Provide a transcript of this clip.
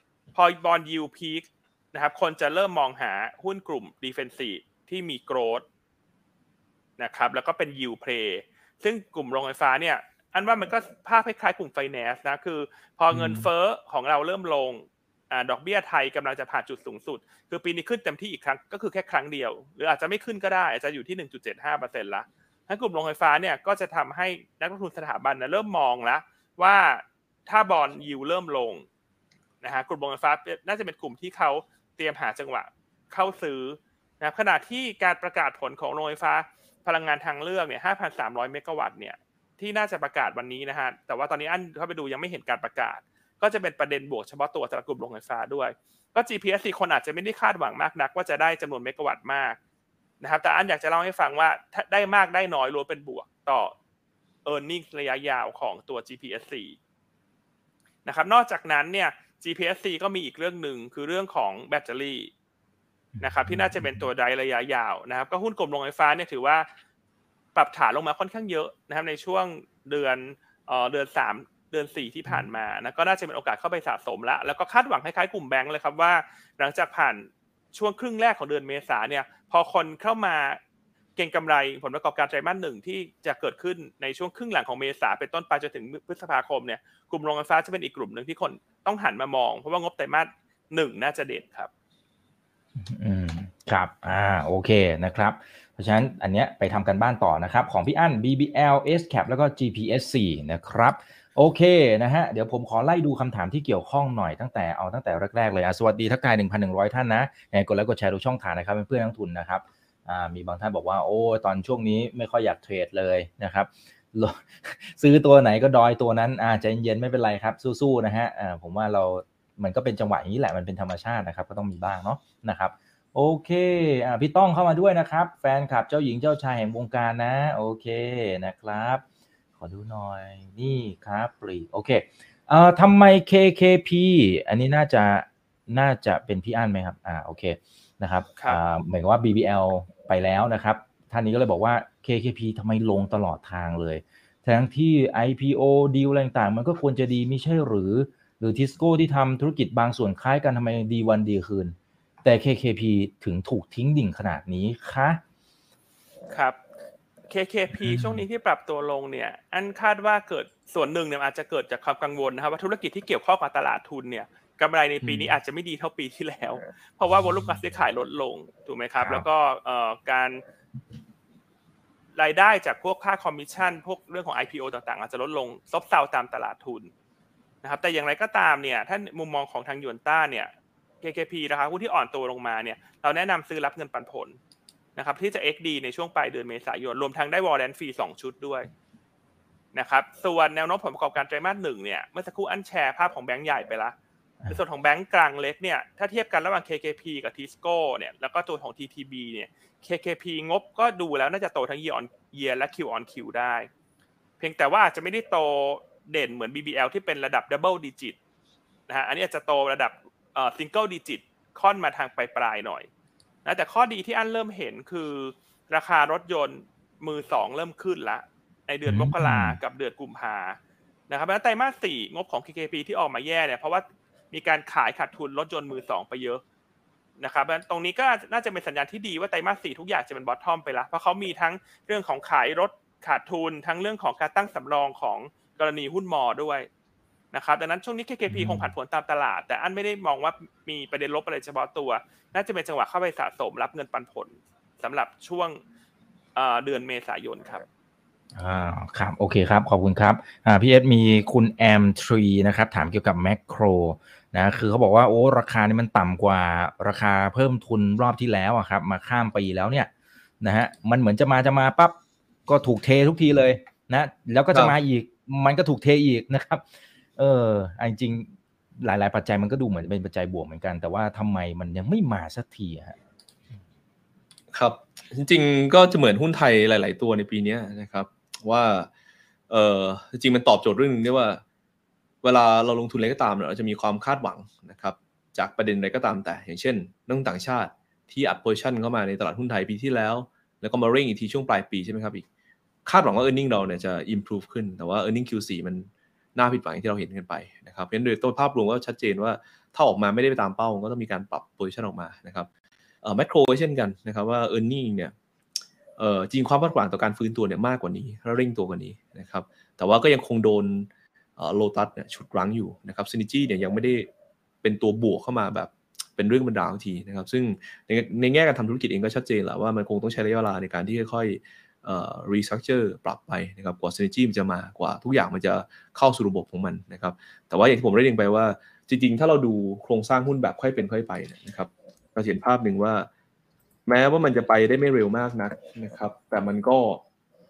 พอบอลยูพีคนะครับ คนจะเริ่มมองหาหุ้นกลุ่ม defensive ที่มีโกรดนะครับ แล้วก็เป็นยูเพลซึ่งกลุ่มโรงไฟฟ้าเนี่ย อันว่ามันก็ภาพคล้ายๆกลุ่มไฟแนนซ์นะ คือ พอเงินเฟ้อของเราเริ่มลงอดอกเบี้ยไทยกำลังจะผ่านจุดสูงสุด คือปีนี้ขึ้นเต็มที่อีกครั้งก็คือแค่ครั้งเดียว หรืออาจจะไม่ขึ้นก็ได้ อาจจะอยู่ที่ 1.75%ละทั้งกลุ่มโรงไฟฟ้าเนี่ยก็จะทำให้นักลงทุนสถาบันนะเริ่มมองแล้วว่า ถ้าบอลยิวเริ่มลงนะฮะกลุ่มโรงไฟฟ้าน่าจะเป็นกลุ่มที่เขาเตรียมหาจังหวะเข้าซื้อนะขณะที่การประกาศผลของโรงไฟฟ้าพลังงานทางเลือกเนี่ย 5,300 เมกะวัตต์เนี่ยที่น่าจะประกาศวันนี้นะฮะ แต่ว่าตอนนี้อันเข้าไปดูยังไม่เห็นการประกาศ ก็จะเป็นประเด็นบวกเฉพาะตัวสำหรับกลุ่มโรงไฟฟ้าด้วย ก็ GPSC คนอาจจะไม่ได้คาดหวังมากนัก ว่าจะได้จำนวนเมกะวัตต์มากนะครับ แต่อันอยากจะเล่าให้ฟังว่าได้มากได้น้อยล้วนเป็นบวกต่อ e a r n i n g ระยะยาวของตัว GPSC นะครับ นอกจากนั้นเนี่ย GPSC ก็มีอีกเรื่องหนึ่งคือเรื่องของแบตเตอรี่นะครับ ที่น่าจะเป็นตัวไดระยะยาวนะครับ ก็หุ้นกลุ่มโรงไฟฟ้าเนี่ยถือว่าปรับฐานลงมาค่อนข้างเยอะนะครับ ในช่วงเดือนเอ่อเดือนสามเดือนสี่ที่ผ่านมานะก็น่าจะเป็นโอกาสเข้าไปสะสมล้วแล้วก็คาดหวังคล้ายๆกลุ่มแบงก์เลยครับว่า หลังจากผ่านช่วงครึ่งแรกของเดือนเมษาเนี่ย พอคนเข้ามา เก็งกำไรผลประกอบการไตรมาสหนึ่งที่จะเกิดขึ้นในช่วงครึ่งหลังของเมษาเป็นต้นไปจนถึงพฤษภาคมเนี่ยกลุ่มโรงไฟฟ้าจะเป็นอีกกลุ่มหนึ่งที่คนต้องหันมามอง เพราะว่างบไตรมาสหนึ่งน่าจะเด่นครับอืมครับอ่าโอเคนะครับ เพราะฉะนั้นอันเนี้ยไปทำกันบ้านต่อนะครับ ของพี่อั้น BBL SCAP แล้วก็ GPSC นะครับโอเคนะฮะเดี๋ยวผมขอไล่ดูคำถามที่เกี่ยวข้องหน่อยตั้งแต่เอาตั้งแต่แรกๆเลยอะสวัสดีทักทาย1,100 ท่านนะกดไลค์กดแชร์ทุกช่องทางนะครับเพื่อนนักทุนนะครับ มีบางท่านบอกว่าโอ้ตอนช่วงนี้ไม่ค่อยอยากเทรดเลยนะครับ ซื้อตัวไหนก็ดอยตัวนั้นอ่าใจเย็นไม่เป็นไรครับ สู้ๆนะฮะอ่าผมว่าเรา มันก็เป็นจังหวะอย่างนี้แหละมันเป็นธรรมชาตินะครับ ก็ต้องมีบ้างเนาะนะครับ โอเคอ่าพี่ต้องเข้ามาด้วยนะครับ แฟนคลับเจ้าหญิงเจ้าชายแห่งวงการนะ โอเคนะครับ ขอดูหน่อยนี่ครับปลีโอเคเอ่อทำไม KKP อันนี้น่าจะน่าจะเป็นพี่อั้นไหมครับ อ่า โอเค นะครับ อ่า หมายว่า BBL ไปแล้วนะครับ ท่านนี้ก็เลยบอกว่า KKP ทำไมลงตลอดทางเลย ทั้งที่ IPO ดีลอะไรต่างๆมันก็ควรจะดีไม่ใช่หรือ หรือทิสโก้ที่ทำธุรกิจบางส่วนคล้ายกันทำไมดีวันดีคืน แต่ KKP ถึงถูกทิ้งดิ่งขนาดนี้คะครับ KKP ช่วงนี้ที่ปรับตัวลงเนี่ย อันคาดว่าเกิดส่วนหนึ่งเนี่ยอาจจะเกิดจากความกังวลนะครับว่าธุรกิจที่เกี่ยวข้องกับตลาดทุนเนี่ย กำไรในปีนี้อาจจะไม่ดีเท่าปีที่แล้ว เพราะว่าวอลุ่มการซื้อขายลดลงถูกไหมครับ แล้วก็การรายได้จากพวกค่าคอมมิชชั่น พวกเรื่องของ IPO ต่างๆ อาจจะลดลงซบเซาตามตลาดทุนนะครับ แต่อย่างไรก็ตามเนี่ย ถ้ามุมมองของทางยูนต้าเนี่ย KKP นะครับหุ้นที่อ่อนตัวลงมาเนี่ย เราแนะนำซื้อรับเงินปันผลนะครับ ที่จะ XD ในช่วงปลายเดือนเมษายน รวมทั้งได้วอร์เรนฟรีสองชุดด้วยนะครับ ส่วนแนวโน้มผลประกอบการไตรมาสหนึ่งเนี่ย เมื่อสักครู่อันแชร์ภาพของแบงก์ใหญ่ไปละ ในส่วนของแบงก์กลางเล็กเนี่ยถ้าเทียบกันระหว่าง KKP กับ Tisco เนี่ยแล้วก็ตัวของ TTB เนี่ย KKP งบก็ดูแล้วน่าจะโตทั้ง year on year และ Q on Q ได้ เพียงแต่ว่าอาจจะไม่ได้โตเด่นเหมือน BBL ที่เป็นระดับ double digit นะฮะอันนี้อาจจะโตระดับ single digit ค่อนมาทางปลายๆหน่อยนะแต่ข้อดีที่อันเริ่มเห็นคือราคารถยนต์มือสองเริ่มขึ้นละในเดือนมกรากับเดือนกุมภานะครับแล้วไตรมาสสี่งบของ KKP ที่ออกมาแย่เนี่ยเพราะว่า มีการขายขาดทุนรถยนต์มือสองไปเยอะนะครับตรงนี้ก็น่าจะเป็นสัญญาณที่ดีว่าไตรมาสสี่ทุกอย่างจะเป็นบอททอมไปละเพราะเขามีทั้งเรื่องของขายรถขาดทุน ทั้งเรื่องของการตั้งสำรองของกรณีหุ้นมอด้วยนะครับดังนั้นช่วงนี้ KKP คงผันผวนตามตลาด แต่อันไม่ได้มองว่ามีประเด็นลบอะไรเฉพาะตัว น่าจะเป็นจังหวะเข้าไปสะสมรับเงินปันผลสำหรับช่วงเดือนเมษายนครับ อ่าครับโอเคครับ ขอบคุณครับอ่าพี่เอสมีคุณแอมทรีนะครับ ถามเกี่ยวกับแมคโครนะคือเขาบอกว่าโอ้ราคานี่มันต่ำกว่าราคาเพิ่มทุนรอบที่แล้วอะครับ มาข้ามปีแล้วเนี่ยนะฮะมันเหมือนจะมาจะมาปั๊บก็ถูกเททุกทีเลยนะแล้วก็จะมาอีกมันก็ถูกเทอีกนะครับ เอออันจริงหลาย ๆ ปัจจัยมันก็ดูเหมือนเป็นปัจจัยบวกเหมือนกัน แต่ว่าทำไมมันยังไม่มาสักทีฮะครับ จริง ๆ ก็จะเหมือนหุ้นไทยหลาย ๆ ตัวในปีนี้นะครับ ว่าเออจริงมันตอบโจทย์เรื่องนึงได้ว่า เวลาเราลงทุนอะไรก็ตามเราจะมีความคาดหวังนะครับ จากประเด็นอะไรก็ตามแต่ อย่างเช่นนักต่างชาติที่อัดโพชั่นเข้ามาในตลาดหุ้นไทยปีที่แล้ว แล้วก็มาเร่งอีกทีช่วงปลายปีใช่ไหมครับอีกคาดหวังว่า e a r n i n g เราเนี่ยจะ improve ขึ้น แต่ว่า e a r n i n g Q4 มันน่าผิดหวังที่เราเห็นกันไปนะครับเพราะฉะนั้นโดยตัวภาพรวมก็ชัดเจนว่าถ้าออกมาไม่ได้ไปตามเป้าก็ต้องมีการปรับโพซิชันออกมานะครับเอ่อแมคโครเช่นกันนะครับว่า e a r n i n g เนี่ย เออจริงความคาดหวังต่อการฟื้นตัวเนี่ยมากกว่านี้และเร่งตัวกว่านี้นะครับ แต่ว่าก็ยังคงโดนโลตัสเนี่ยฉุดรั้งอยู่นะครับซินิจี้เนี่ยยังไม่ได้เป็นตัวบวกเข้ามาแบบเป็นเรื่องบรรดาวทีนะครับ ซึ่งในในแง่การทำธุรกิจเองก็ชัดเจนแหละว่ามันคงต้องใช้ระยะเวลาในการที่ค่อยๆรีสตรัคเจอร์ปรับไปนะครับกว่าซินิจี้มันจะมากว่าทุกอย่างมันจะเข้าสู่ระบบของมันนะครับ แต่ว่าอย่างที่ผมได้เรียนไปว่าจริงๆ ถ้าเราดูโครงสร้างหุ้นแบบค่อยเป็นค่อยไปนะครับเราเห็นภาพหนึ่งว่า แม้ว่ามันจะไปได้ไม่เร็วมากนักนะครับ แต่มันก็